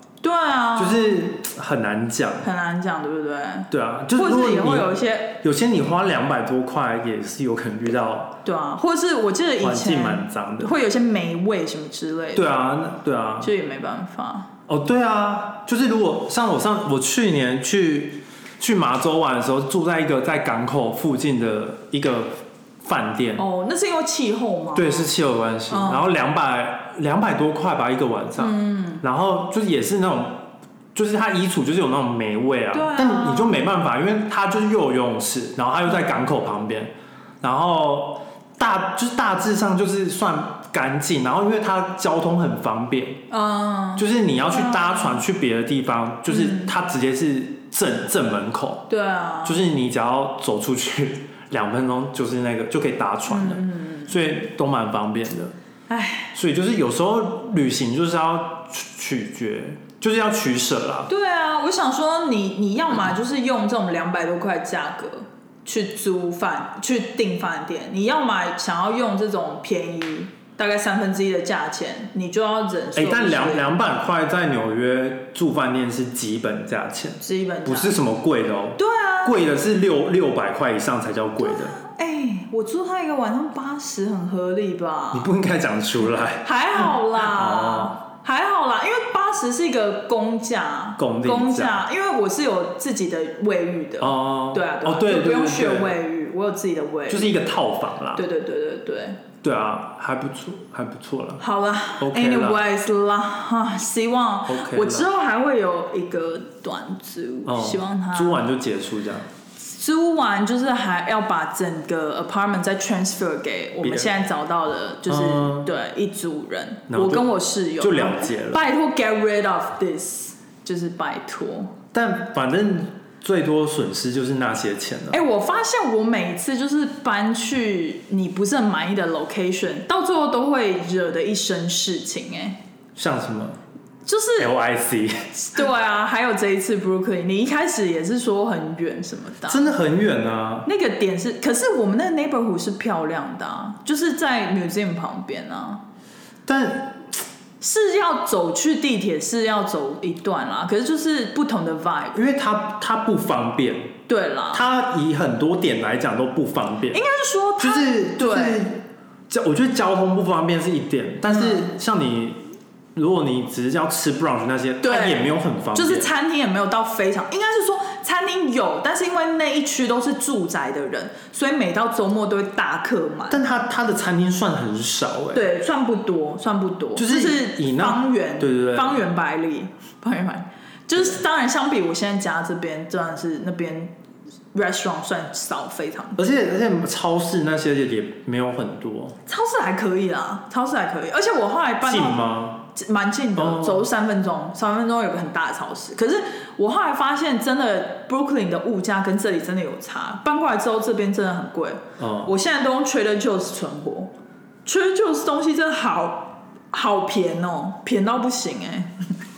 对啊，就是很难讲，很难讲，对不对？对啊，就是或如者果是你也会有一些有些你花两百多块也是有可能遇到对啊，或者是我记得以环境蛮前脏的，会有一些霉味什么之类的，对啊，那对啊，就也没办法。哦，对啊，就是如果像我上我去年去去麻州玩的时候，住在一个在港口附近的一个饭店，哦，那是因为气候吗？对，是汽油关系，嗯然后两百两百多块吧一个晚上，嗯，然后就是也是那种。就是它衣橱就是有那种霉味啊，对啊但你就没办法，因为它就是又有游泳池，然后它又在港口旁边，然后大就是大致上就是算干净，然后因为它交通很方便，嗯，就是你要去搭船去别的地方，就是它直接是正正门口，对啊，就是你只要走出去两分钟，就是那个就可以搭船嗯了，所以都蛮方便的。哎，所以就是有时候旅行就是要取取决，就是要取舍啦。对啊，我想说你你要嘛就是用这种两百多块价格去租饭去订饭店，你要嘛想要用这种便宜大概三分之一的价钱，你就要忍受。哎、但啊两两百块在纽约住饭店是基本价钱，基本价不是什么贵的哦，对啊，贵的是六六百块以上才叫贵的，哎、我租他一个晚上八十很合理吧？你不应该讲出来。还好 哦啦，还好啦，因为八十是一个公价，公定价价，因为我是有自己的卫浴的，哦，对啊，哦啊，对就对不对用学对卫浴，我有自己的卫浴，就是一个套房啦。对对对对对，对啊，还不错，还不错啦。好啦 OK 啦 anyways 啦，哈，希望 OK 啦我之后还会有一个短租，哦，希望他租完就结束这样。租完就是还要把整个 apartment 再 transfer 给我别人们现在找到的，就是、嗯对一组人，然后我就跟我室友就了结了拜托 get rid of this，就是拜托。但反正最多损失就是那些钱啊了。哎、我发现我每次就是搬去你不是很满意的 location，到最后都会惹得一身事情、哎，像什么？就是、 L I C，对啊，还有这一次 Brooklyn，你一开始也是说很远什么的啊、真的很远啊。那个点是，可是我们那个 neighborhood 是漂亮的、啊，就是在 museum 旁边啊。但是要走去地铁是要走一段啦，可是就是不同的 vibe，因为它它不方便，对啦，它以很多点来讲都不方便应，该是说就它是就对是交，我觉得交通不方便是一点，但是像你，如果你只是要吃 brunch 那些，对它也没有很方便，就是餐厅也没有到非常，应该是说餐厅有，但是因为那一区都是住宅的人，所以每到周末都会大客满。但它它的餐厅算很少哎、对，算不多，算不多，就是是以那方圆，对对对方圆百里，方圆百里，就是当然相比我现在家这边，真的是那边 restaurant 算少非常多，而且而且超市那些也也没有很多，超市还可以啦，超市还可以，而且我后来搬近到吗？蛮近的，哦走路三分钟，三分钟有个很大的超市。可是我后来发现，真的 Brooklyn 的物价跟这里真的有差。搬过来之后，这边真的很贵。哦、我现在都用 Trader Joe's 存活，Trader Joe's 东西真的好好便哦，便到不行哎、